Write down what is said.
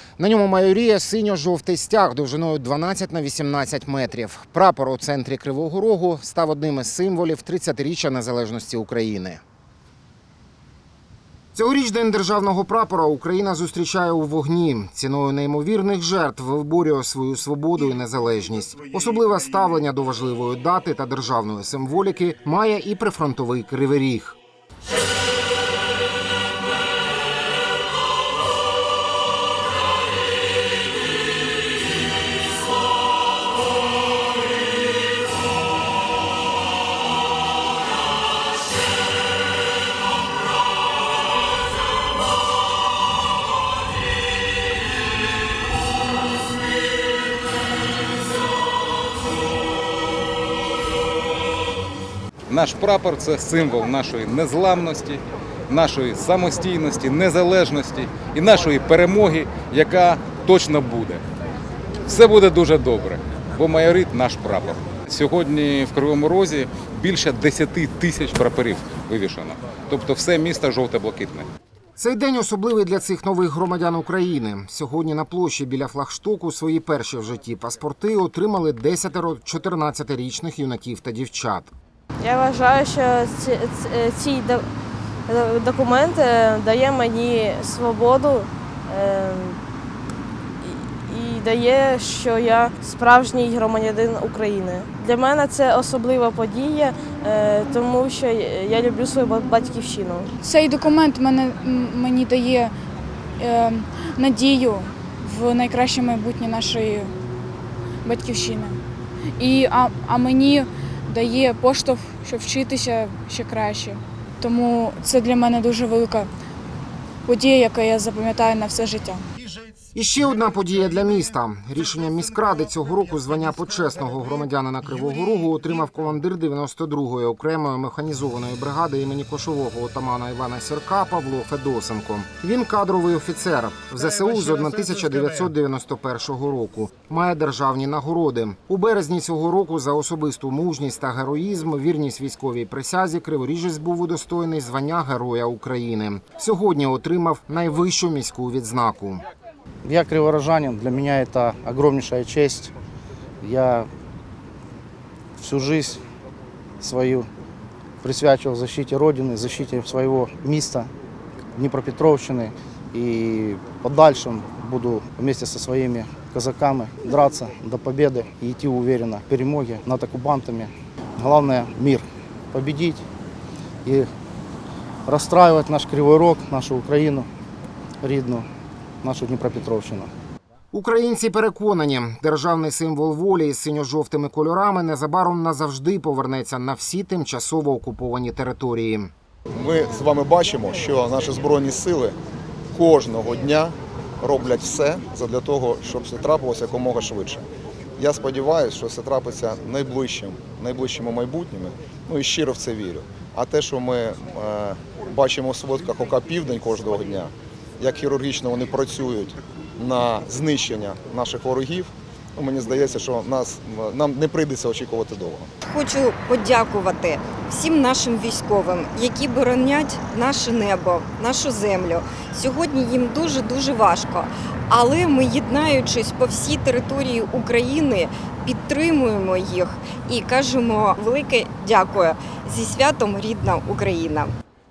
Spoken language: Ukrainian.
На ньому майоріє синьо-жовтий стяг довжиною 12 на 18 метрів. Прапор у центрі Кривого Рогу став одним із символів 30-річчя незалежності України. Цьогоріч День державного прапора Україна зустрічає у вогні. Ціною неймовірних жертв виборює свою свободу і незалежність. Особливе ставлення до важливої дати та державної символіки має і прифронтовий кривий ріг. Наш прапор це символ нашої незламності, нашої самостійності, незалежності і нашої перемоги, яка точно буде. Все буде дуже добре, бо майорить наш прапор. Сьогодні в Кривому Розі більше 10 тисяч прапорів вивішено. Тобто все місто жовте-блакитне. Цей день особливий для цих нових громадян України. Сьогодні на площі біля флагштоку свої перші в житті паспорти отримали 10-14-річних юнаків та дівчат. Я вважаю, що ці, ці- ці документ е, дає мені свободу е, і, дає, що я справжній громадянин України. Для мене це особлива подія, е, тому що я люблю свою батьківщину. Цей документ мене, мені дає е, надію в найкраще майбутнє нашої батьківщини. І, а, а мені дає поштовх, щоб вчитися ще краще. Тому це для мене дуже велика подія, яку я запам'ятаю на все життя. І ще одна подія для міста. Рішенням міськради цього року звання почесного громадянина Кривого Рогу отримав командир 92-ї окремої механізованої бригади імені кошового отамана Івана Сірка Павло Федосенко. Він кадровий офіцер в ЗСУ з 1991 року. Має державні нагороди. У березні цього року за особисту мужність та героїзм, вірність військовій присязі Криворіжець був удостоєний звання Героя України. Сьогодні отримав найвищу міську відзнаку. Я криворожанин, для меня это огромнейшая честь. Я всю жизнь свою присвячивал защите Родины, защите своего места Днепропетровщины. И в подальшем буду вместе со своими казаками драться до победы и идти уверенно к перемоге над оккупантами. Главное – мир. Победить и расстраивать наш Кривой Рог, нашу Украину рідну, нашу Дніпропетровщину. Українці переконані, державний символ волі із синьо-жовтими кольорами незабаром назавжди повернеться на всі тимчасово окуповані території. Ми з вами бачимо, що наші збройні сили кожного дня роблять все для того, щоб все трапилося якомога швидше. Я сподіваюся, що це трапиться найближчим, найближчими майбутніми. Ну і щиро в це вірю. А те, що ми е, бачимо в сводках ОК Південь кожного дня, як хірургічно вони працюють на знищення наших ворогів, ну, мені здається, що нас, нам не прийдеться очікувати довго. Хочу подякувати всім нашим військовим, які боронять наше небо, нашу землю. Сьогодні їм дуже дуже важко. Але ми, єднаючись по всій території України, підтримуємо їх і кажемо велике дякую зі святом рідна Україна.